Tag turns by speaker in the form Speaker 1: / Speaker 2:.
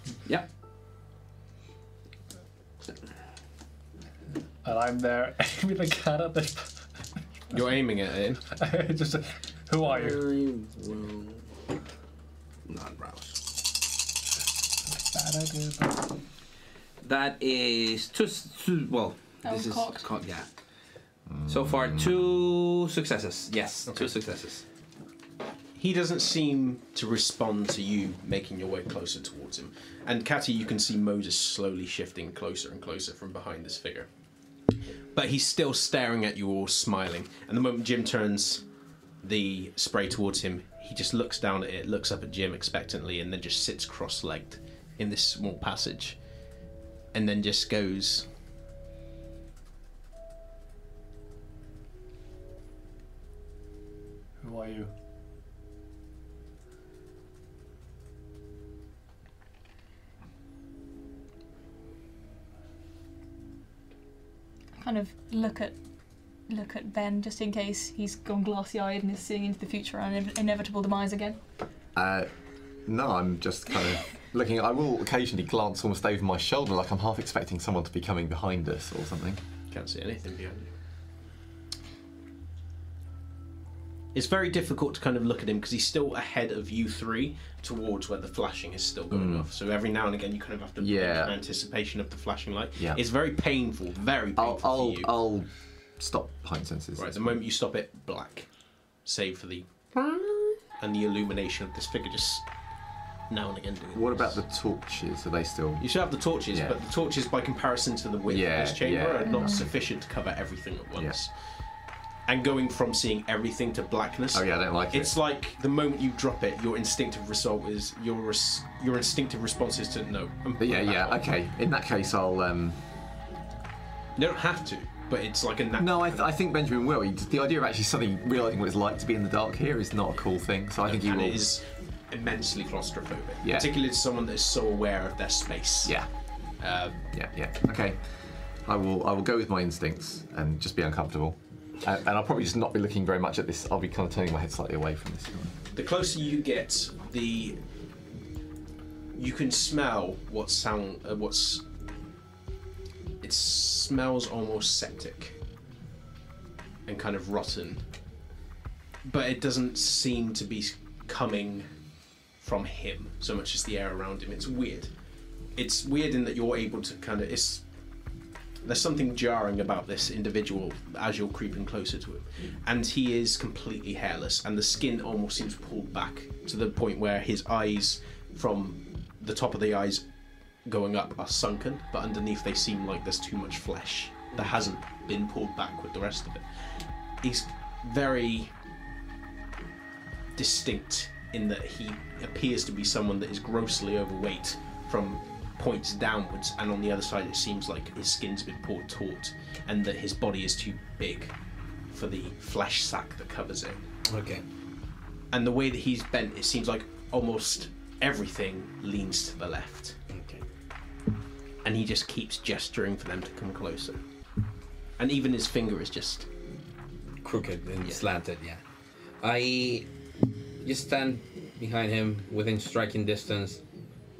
Speaker 1: Yeah.
Speaker 2: And I'm there aiming the gun at this.
Speaker 3: You're aiming at it. Eh?
Speaker 2: just, who are you?
Speaker 1: I will not browse.
Speaker 2: Bad idea.
Speaker 1: That is two. two well,
Speaker 4: That
Speaker 1: this
Speaker 4: was
Speaker 1: is
Speaker 4: cocked.
Speaker 1: co- yeah. So far, mm. two successes. Yes, two successes.
Speaker 3: He doesn't seem to respond to you making your way closer towards him. And Katia, you can see Moses slowly shifting closer and closer from behind this figure. But he's still staring at you all, smiling. And the moment Jim turns the spray towards him, he just looks down at it, looks up at Jim expectantly, and then just sits cross legged in this small passage. And then just goes,
Speaker 2: Who are you?
Speaker 4: Kind of look at look at Ben just in case he's gone glassy eyed and is seeing into the future and inev- inevitable demise again.
Speaker 5: Uh, no, I'm just kind of looking. I will occasionally glance almost over my shoulder, like I'm half expecting someone to be coming behind us or something.
Speaker 3: Can't see anything behind you. It's very difficult to kind of look at him because he's still ahead of you three towards where the flashing is still going mm. off. So every now and again, you kind of have to blink
Speaker 5: Yeah.
Speaker 3: in anticipation of the flashing light.
Speaker 5: Yeah.
Speaker 3: It's very painful, very painful
Speaker 5: I'll, I'll,
Speaker 3: for you.
Speaker 5: I'll stop height senses.
Speaker 3: right, the moment you stop it, black. Save for the and the illumination of this figure just now and again doing.
Speaker 5: What
Speaker 3: this.
Speaker 5: about the torches? Are they still?
Speaker 3: You should have the torches,
Speaker 5: Yeah.
Speaker 3: but the torches, by comparison to the width
Speaker 5: Yeah,
Speaker 3: of this chamber,
Speaker 5: yeah,
Speaker 3: are not
Speaker 5: mm.
Speaker 3: sufficient to cover everything at once. And going from seeing everything to blackness,
Speaker 5: Oh yeah, I don't like it.
Speaker 3: it's
Speaker 5: it.
Speaker 3: like the moment you drop it, your instinctive result is your res- your instinctive response is to no. I'm
Speaker 5: But yeah, yeah,
Speaker 3: on.
Speaker 5: okay. In that case, I'll um,
Speaker 3: You don't have to, but it's like a natural.
Speaker 5: No, I, th- I think Benjamin will. He, the idea of actually suddenly realizing what it's like to be in the dark here is not a cool thing. So I think he
Speaker 3: and
Speaker 5: will.
Speaker 3: it is immensely claustrophobic,
Speaker 5: Yeah.
Speaker 3: particularly to someone that is so aware of their space.
Speaker 5: Yeah,
Speaker 3: Um,
Speaker 5: yeah, yeah. Okay, I will. I will go with my instincts and just be uncomfortable. Uh, and I'll probably just not be looking very much at this. I'll be kind of turning my head slightly away from this.
Speaker 3: the closer you get, the you can smell what sound uh, what's it smells almost septic and kind of rotten but it doesn't seem to be coming from him so much as the air around him it's weird it's weird in that you're able to kind of it's there's something jarring about this individual as you're creeping closer to him and he is completely hairless and the skin almost seems pulled back to the point where his eyes from the top of the eyes going up are sunken but underneath they seem like there's too much flesh that hasn't been pulled back with the rest of it. He's very distinct in that he appears to be someone that is grossly overweight from points downwards, and on the other side, it seems like his skin's been pulled taut, and that his body is too big for the flesh sack that covers it.
Speaker 1: Okay.
Speaker 3: And the way that he's bent, it seems like almost everything leans to the left,
Speaker 1: Okay.
Speaker 3: and he just keeps gesturing for them to come closer. And even his finger is just
Speaker 1: Crooked and
Speaker 3: Yeah.
Speaker 1: slanted, yeah. I just stand behind him within striking distance,